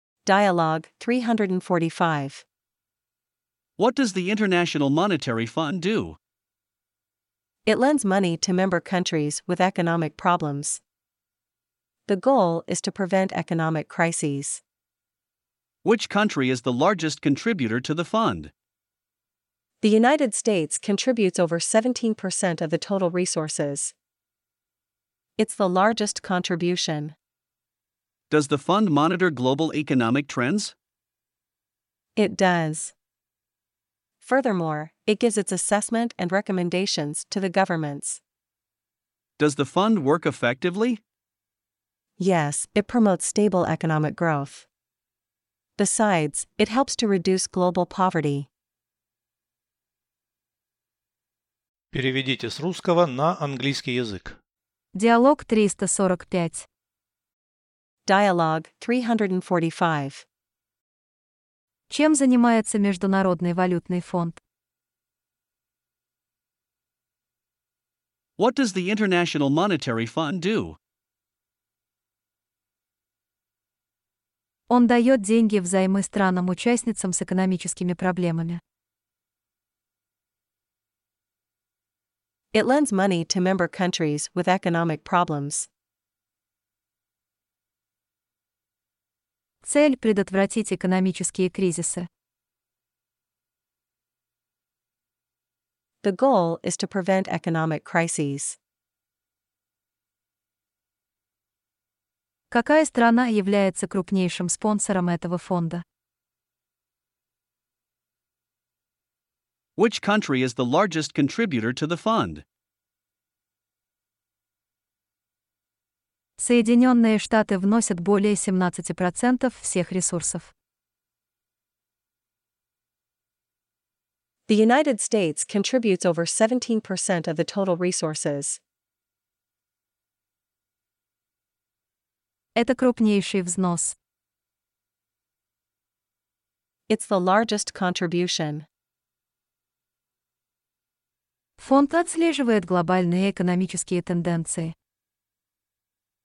Dialogue 345. What does the International Monetary Fund do? It lends money to member countries with economic problems. The goal is to prevent economic crises. Which country is the largest contributor to the fund? The United States contributes over 17% of the total resources. It's the largest contribution. Does the fund monitor global economic trends? It does. Furthermore, it gives its assessment and recommendations to the governments. Does the fund work effectively? Yes, it promotes stable economic growth. Besides, it helps to reduce global poverty. Переведите с русского на английский язык. Диалог 345. Dialogue 345. Чем занимается Международный валютный фонд? What does the International Monetary Fund do? Он дает деньги взаймы странам-участницам с экономическими проблемами. It lends money to member countries with economic problems. Цель – предотвратить экономические кризисы. The goal is to prevent economic crises. Какая страна является крупнейшим спонсором этого фонда? Which country is the largest contributor to the fund? Соединенные Штаты вносят более 17% всех ресурсов. The United States contributes over 17% of the total resources. Это крупнейший взнос. It's the largest contribution. Фонд отслеживает глобальные экономические тенденции.